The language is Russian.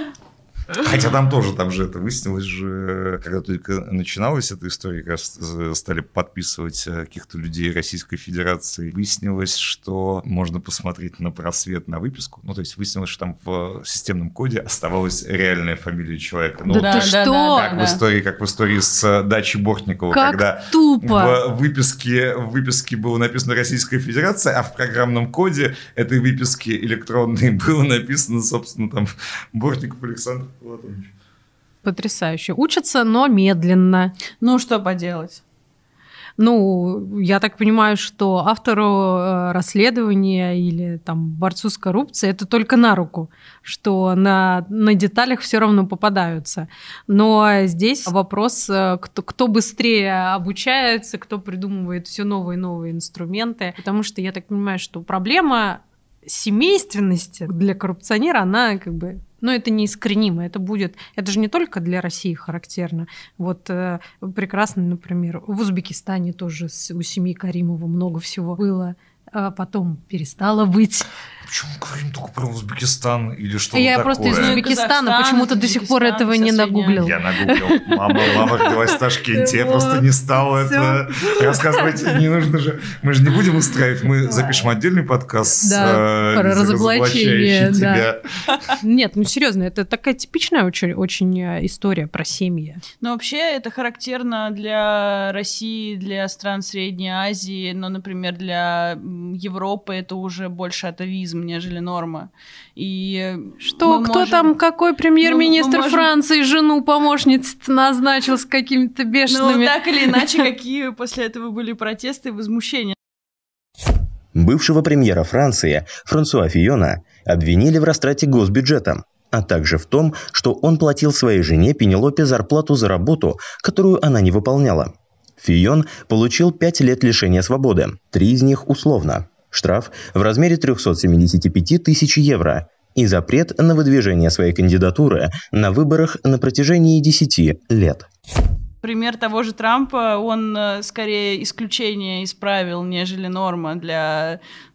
Хотя там тоже, там же это выяснилось же, когда только начиналась эта история, как раз стали подписывать э, каких-то людей Российской Федерации, выяснилось, что можно посмотреть на просвет на выписку. Ну, то есть выяснилось, что там в системном коде оставалась реальная фамилия человека. Ну, Да ты что? как в истории, как в истории с э, дачей Бортникова, Как когда тупо! в выписке, в выписке было написано Российская Федерация, а в программном коде этой выписки электронной было написано, собственно, там Бортников Александр Платонович. Потрясающе. Учатся, но медленно. Ну, что поделать. ну, я так понимаю, что автору э, расследования или там борцу с коррупцией это только на руку, что на, на деталях все равно попадаются. Но здесь вопрос, э, кто, кто быстрее обучается, кто придумывает все новые и новые инструменты. Потому что я так понимаю, что проблема семейственности для коррупционера, она как бы но это неискоренимо, это будет, это же не только для России характерно. Вот э, прекрасно, например, в Узбекистане тоже у семьи Каримова много всего было а потом перестало быть. Почему мы говорим только про Узбекистан или что Я такое? просто из Узбекистана почему-то до сих пор этого не нагуглил. Я нагуглил. Мама, мама родилась в Ташкенте, я просто не стал это рассказывать. Не нужно же. Мы же не будем устраивать. Мы запишем отдельный подкаст да, э, про разоблачение. Да. тебя. Нет, ну серьезно, это такая типичная очень, очень э, история про семьи. Ну вообще это характерно для России, для стран Средней Азии, но, например, для Европы это уже больше атовизм, нежели норма. И что, кто можем... там, какой премьер-министр ну, можем... Франции жену помощницу назначил с какими-то бешеными... Ну, так или иначе, какие после этого были протесты и возмущения. Бывшего премьера Франции Франсуа Фиона обвинили в растрате госбюджета, а также в том, что он платил своей жене Пенелопе зарплату за работу, которую она не выполняла. Фион получил 5 лет лишения свободы, три из них условно. Штраф в размере 375 тысяч евро и запрет на выдвижение своей кандидатуры на выборах на протяжении 10 лет. Пример того же Трампа, он э, скорее исключение исправил, нежели норма для